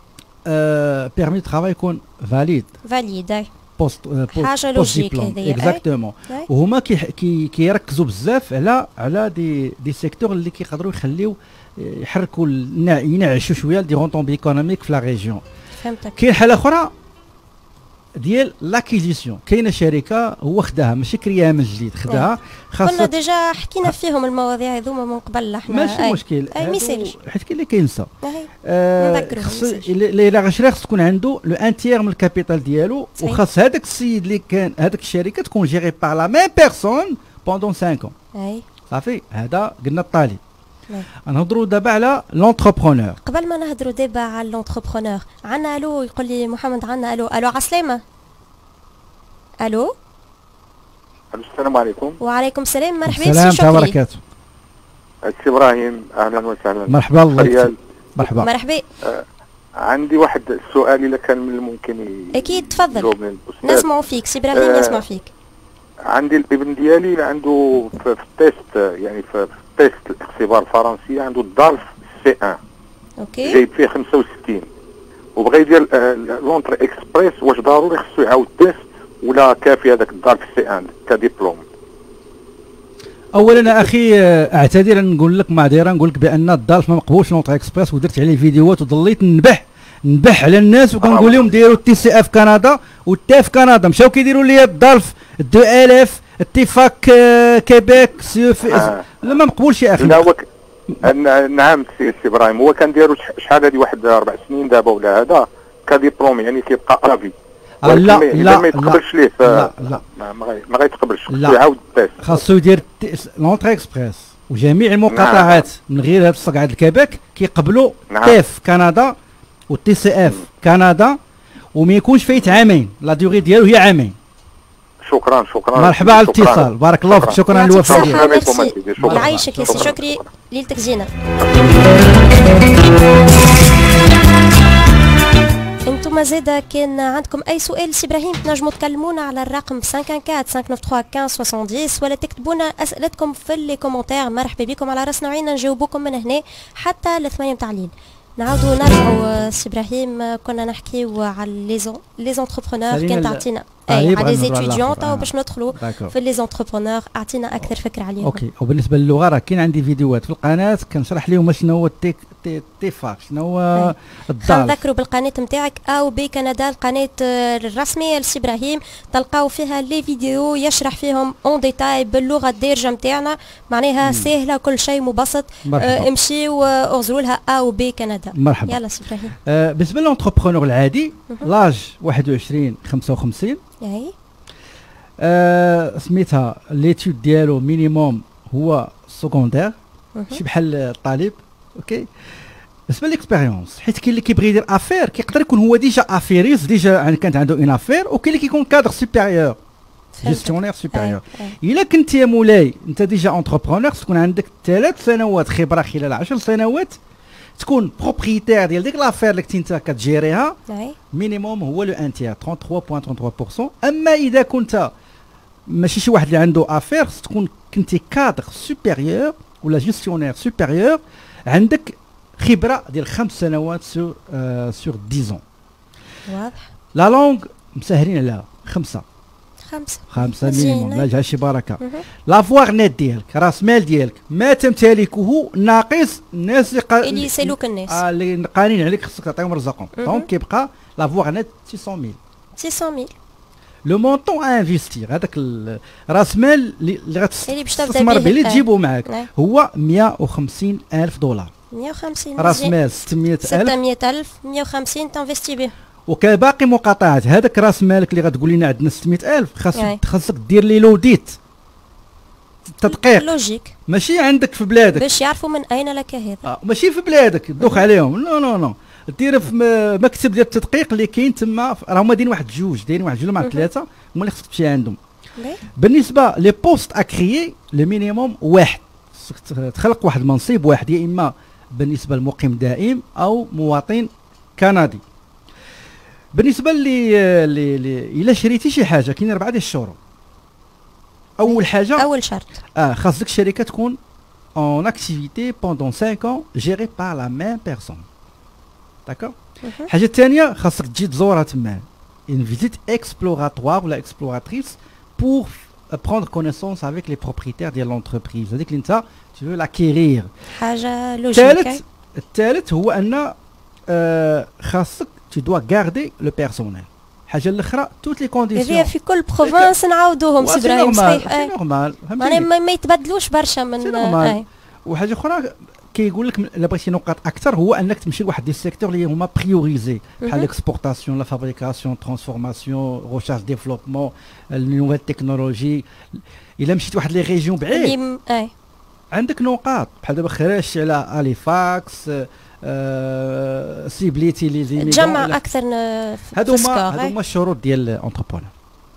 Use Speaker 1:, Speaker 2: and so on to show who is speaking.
Speaker 1: بيرمي ترافاي يكون فاليد
Speaker 2: فاليد.
Speaker 1: بوست
Speaker 2: حاجة لوجيك.
Speaker 1: اكزاكتومون. وهما كي كي كيركزوا بزاف على على دي دي سيكتور اللي كيقدروا يخليو يحركوا ينعشوا شوية دي رونتومب ايكونوميك في لا ريجيون
Speaker 2: فهمتك
Speaker 1: كاين حاله أخرى ديال لاكيزيسيون كاينة شركة هو خداها ماشي كرياها من جديد خداها
Speaker 2: كنا
Speaker 1: خاصة
Speaker 2: ديجا حكينا فيهم المواضيع هذوما من قبل إحنا
Speaker 1: ماشي
Speaker 2: أي.
Speaker 1: مشكل. حيت كاين اللي كينسى. آه،
Speaker 2: ميساج.
Speaker 1: الا الا غشري خص تكون عنده لو ان تيير من الكابيتال ديالو. وخاص هذاك السيد اللي كان هذاك الشركة تكون جيري بار لا ميم بيرسون بوندون 5 ans
Speaker 2: أي
Speaker 1: صافي هذا قلنا الطالب. نهضروا دابا على لونتربرونور
Speaker 2: قبل ما نهضروا دابا على لونتربرونور عنا ألو يقول لي محمد عنا ألو ألو عسلامة ألو؟
Speaker 3: السلام عليكم.
Speaker 2: وعليكم السلام مرحبا
Speaker 1: السلام
Speaker 2: بسي
Speaker 1: ورحمه وبركاته
Speaker 3: السي إبراهيم أهلا وسهلا.
Speaker 1: مرحبا الله. مرحبا.
Speaker 2: مرحبا.
Speaker 3: عندي واحد السؤال إذا كان من الممكن
Speaker 2: أكيد، تفضل. نسمعوا فيك سي إبراهيم
Speaker 3: آه،
Speaker 2: يسمع فيك.
Speaker 3: عندي الإبن ديالي عنده في التيست يعني في, في التيست الاختبار الفرنسي عنده الدالف سي 1
Speaker 2: أوكي.
Speaker 3: جايب فيه 65 وبغى يدير لونتر إكسبريس واش ضروري خصو يعاود تيست ولا كافي هذاك الدالف سي 1 كدبلوم.
Speaker 1: اولا أخي اعتذر نقول لك معذره نقول لك بأن الدالف ما مقبولش لونتر إكسبريس ودرت عليه فيديوهات وضليت نبح نبح على الناس وكنقول لهم ديروا التي سي إف كندا والتي في كندا. مشاو كيديروا لي الدالف دو الاف اتفاق آه، كيبيك سي في
Speaker 3: آه.
Speaker 1: لا ما مقبولش يا أخي.
Speaker 3: لا هو نعم سي سي إبراهيم هو كان ديرو شح- شحال هذه واحد أربع سنين دابا ولا هذا كدبلوم يعني كيبقى أفي.
Speaker 1: آه، لا
Speaker 3: إذا
Speaker 1: لا
Speaker 3: ما
Speaker 1: لا
Speaker 3: يتقبلش ليه
Speaker 1: لا لا.
Speaker 3: ما ما غي- ما غيتقبلش.
Speaker 1: لا.
Speaker 3: خصو يعاود التيست
Speaker 1: خاصو يدير لونتري اكسبريس وجميع المقاطعات من غير هاد الصقعة الكيباك كيقبلوا
Speaker 3: نعم.
Speaker 1: تيف كندا والتي سي اف كندا وما يكونش فايت عامين. لا ديوغي ديالو هي عامين.
Speaker 3: شكرا شكرا
Speaker 1: مرحبا على
Speaker 3: شكراً.
Speaker 1: الاتصال بارك الله فيك شكرا الوفاء
Speaker 3: شكراً.
Speaker 2: يعيشك ياسر
Speaker 3: شكراً.
Speaker 2: شكري ليلتك زينة أنتم زادا كان عندكم اي سؤال سي إبراهيم تنجموا تكلمونا على الرقم 514 593 15 70 ولا تكتبونا اسئلتكم في لي كومونتير مرحبا بكم على راسنا وعينا نجاوبوكم من هنا حتى الثمانية متاع الليل نعاودوا نرجعوا سي إبراهيم آه، كنا نحكيو على لي زونتربرونور كان تعطينا
Speaker 1: آه، أي
Speaker 2: على لي زيتيديون. تو
Speaker 1: آه.
Speaker 2: باش ندخلوا في لي زونتربرونور أعطينا أكثر فكرة عليهم.
Speaker 1: أوكي. وبالنسبة للغه راه كاين عندي فيديوهات في القناة كنشرح لهم شنو هو التيك تي تي فاك شنو هو الضال
Speaker 2: نذكروا بالقناة نتاعك أو بي كندا القناة آه، الرسمية لسي إبراهيم. تلقاو فيها لي فيديو يشرح فيهم اون ديتاي باللغة الدارجة نتاعنا معناها سهله كل شيء مبسط. آه، امشيو آه، اغزروا لها أو بي كندا.
Speaker 1: مرحبا.
Speaker 2: يلا سي إبراهيم
Speaker 1: آه بالنسبة للونتربرونور العادي لاج 21 55
Speaker 2: أي.
Speaker 1: آه سميتها ليتود ديالو مينيموم هو سكوندير ماشي بحال الطالب أوكي؟ بالنسبة ليكسبيريونس حيت كاين اللي كيبغي يدير افير كيقدر يكون هو ديجا افيريز ديجا يعني كانت عنده اون افير وكاين اللي كيكون كادر سوبيريور جيستيونير سوبيريور إلا كنت يا مولاي أنت ديجا اونتربرونور تكون عندك ثلاث سنوات خبرة خلال 10 سنوات تكون بروبريتير ديال ديك لافير اللي كنت انت كتجيريها مينيموم هو لو ان تيار 33.33% اما اذا كنت ماشي شي واحد اللي عنده افير تكون كنتي كادر سوبيريور ولا جيستيونير سوبيريور عندك خبره ديال خمس سنوات سور آه سور 10
Speaker 2: واضح
Speaker 1: لا لونغ مسهلين عليها خمسه
Speaker 2: خمسة
Speaker 1: خمسة
Speaker 2: مزيان،
Speaker 1: مينيموم. لا جا شي بركه
Speaker 2: مهم.
Speaker 1: لافواغ نت ديالك راس مال ديالك ما تمتلكه ناقص الناس اللي قا-
Speaker 2: اللي يسالوك الناس
Speaker 1: آه اللي قانين عليك خصك تعطيهم رزقهم. دونك كيبقى لافواغ نت 600000
Speaker 2: 600000
Speaker 1: لو مونطون ا انفستيغ هذاك راس مال اللي غتستثمر
Speaker 2: به،
Speaker 1: به اللي. تجيبو معاك
Speaker 2: آه.
Speaker 1: هو 150 ألف دولار
Speaker 2: 150
Speaker 1: راس. مال 600 ألف
Speaker 2: 600000 150 تنفستي به
Speaker 1: وكباقي مقاطعات. هذاك راس مالك اللي غتقول لنا عندنا 600 ألف.
Speaker 2: أي.
Speaker 1: خاصك خاصك دير لي لوديت. تدقيق.
Speaker 2: لوجيك.
Speaker 1: ماشي عندك في بلادك.
Speaker 2: باش يعرفوا من أين لك هذا.
Speaker 1: آه ماشي في بلادك. تدوخ عليهم. نو نو نو. دير في مكتب ديال التدقيق اللي كاين تما. ف- راه هما دايرين واحد جوج. دايرين واحد جوج مع. ثلاثة. هما اللي خصك تمشي عندهم. بالنسبة لي بوست اكريي لو مينيموم واحد. تخلق واحد المنصب واحد. يا إما بالنسبة لمقيم دائم أو مواطن كندي. بالنسبة لي لي لي إلا شريتي شي حاجة كاين أربعة ديال الشروط أول حاجة
Speaker 2: أول شرط.
Speaker 1: آه خاص ديك الشركة تكون en activité pendant 5 ans gérée par la même personne. D'accord
Speaker 2: مهم.
Speaker 1: الحاجة الثانية خاصك تجي تزورها تما. Une visite exploratoire ولا exploratrice pour prendre connaissance avec les propriétaires ديال l'entreprise. هذيك اللي انت tu veux l'acquérir.
Speaker 2: حاجة لوجيك
Speaker 1: الثالث الثالث هو أن آه خاصك tu dois garder le personnel الحاجة الاخرى toutes les
Speaker 2: هذه
Speaker 1: conditions.
Speaker 2: في كل بروفانس نعاودوهم سي إبراهيم صحيح. أي.
Speaker 1: نورمال
Speaker 2: ما يتبدلوش برشا من
Speaker 1: نورمال.
Speaker 2: أي.
Speaker 1: وحاجة أخرى كيقول لك الا بغيتي نقاط أكثر هو أنك تمشي لواحد دي سيكتور اللي هما بريوريزي بحال. ليكسبورتاسيون لا فابريكاسيون ترانسفورماسيون ريشيرش ديفلوبمون النوفيل تكنولوجي إلا مشيت واحد لي ريجيون بعيد.
Speaker 2: اي
Speaker 1: عندك نقاط. بحال دابا خرجتي على اليفاكس سيبليتي لي زيميغون
Speaker 2: تجمع أكثر
Speaker 1: هادو هما هادو. هما الشروط ديال الانتربرونور